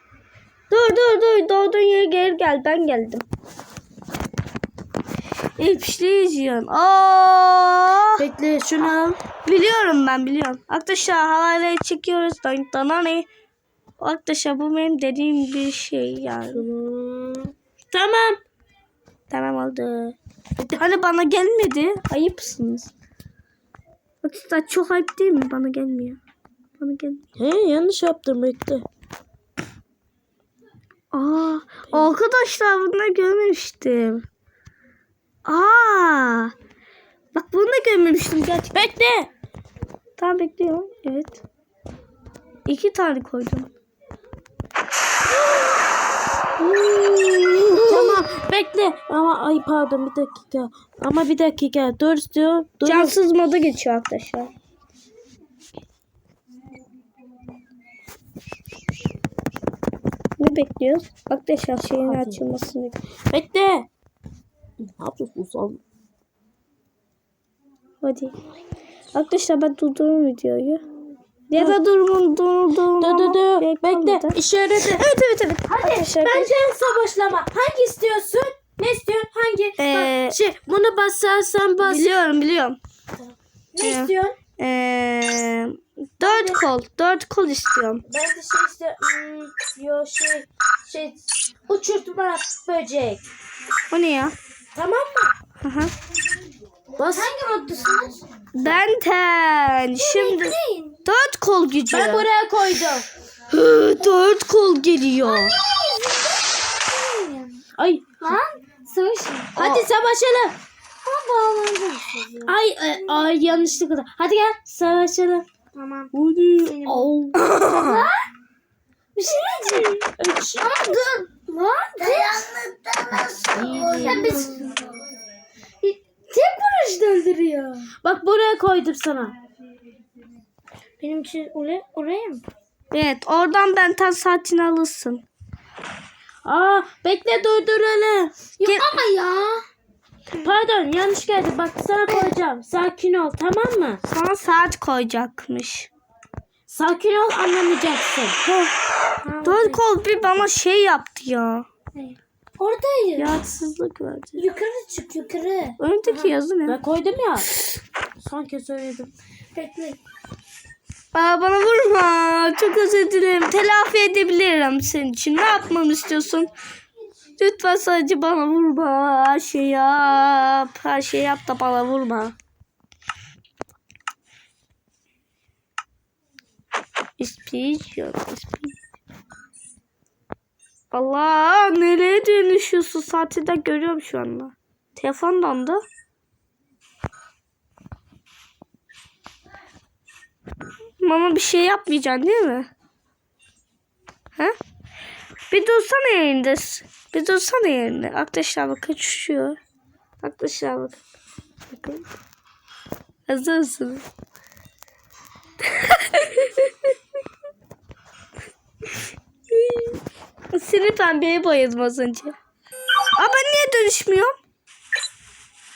Dur dur dur doğduğun yere geri gel ben geldim. İpşleyiciyon. Aa! Bekle şunu al. Biliyorum ben biliyorum. Arkadaşlar havale çekiyoruz. Dan danane. Arkadaşlar bu benim dediğim bir şey yani. Tamam. Tamam oldu. Hani bana gelmedi. Ayıpsınız. Arkadaşlar çok ayıp değil mi? Bana gelmiyor. Bana gelmiyor. He yanlış yaptım bekle. Aa, arkadaşlar bunu görmemiştim. Aa, bak bunu da görmemiştim gerçekten. Bekle. Tamam bekliyorum. Evet. İki tane koydum. tamam bekle. Ama ay pardon bir dakika. Ama bir dakika. Dur diyor. Dur. Cansız moda geçiyor arkadaşlar. Ne bekliyoruz? Arkadaşlar şeyin Hadi. açılmasını. Bekle. Yapıyorsun sen? Hadi. Arkadaşlar ben durdurun videoyu. Ya da durun durdurun. Dur dur dur. Bekle. Bekle. İşareti. Evet evet evet. Hadi. Arkadaşlar, Bence savaşlama. Hangi istiyorsun? Ne istiyorsun? Hangi? Ee, Bak, şey bunu basarsan bas. biliyorum biliyorum. Ne istiyorsun? Ee, dört kol. Dört kol istiyorum. Ben de şey istiyorum. Hmm, yo şey şey uçurtma böcek. O ne ya? Tamam mı? Hı hı. Bas. Hangi moddusunuz? Benten. Şimdi dört kol gücü. Ben buraya koydum. Hı, dört kol geliyor. Ay. Lan savaşın. Hadi savaşalım. Ha bağlandım. Ay, ay, ay yanlışlıkla. Hadi gel savaşalım. Tamam. Hadi. Au. Bir şey diyeceğim. Ama dur. Dayanlıkta nasıl Ya biz... Tek vuruş öldürüyor. Bak buraya koydum sana. Benim için oraya, oraya mı? Evet oradan benten saatini alırsın. Aa bekle durduralım. Gel- Ama ya. Pardon yanlış geldi. Bak sana koyacağım. Sakin ol tamam mı? Sana saat koyacakmış. Sakin ol anlamayacaksın. Dört kol bir bana şey yaptı ya. Oradayım. Ya haksızlık verdi. Yukarı çık yukarı. Önündeki yazı ne? Ben koydum ya. Son kez söyledim. Bekle. Aa, bana vurma. Çok özür dilerim. Telafi edebilirim senin için. Ne yapmamı istiyorsun? Lütfen sadece bana vurma. Her şey yap. Her şey yap da bana vurma. İspiç yok. Allah nereye dönüşüyorsun? Saati de görüyorum şu anda. Telefondan da. Mama bir şey yapmayacaksın değil mi? Ha? Bir dursana yerinde. Bir dursana yerinde. Arkadaşlar bakın düşüyor. Arkadaşlar bakın. Bakın. Hazır mısınız? Seni pembeye boyadım az önce. Aa ben niye dönüşmüyorum?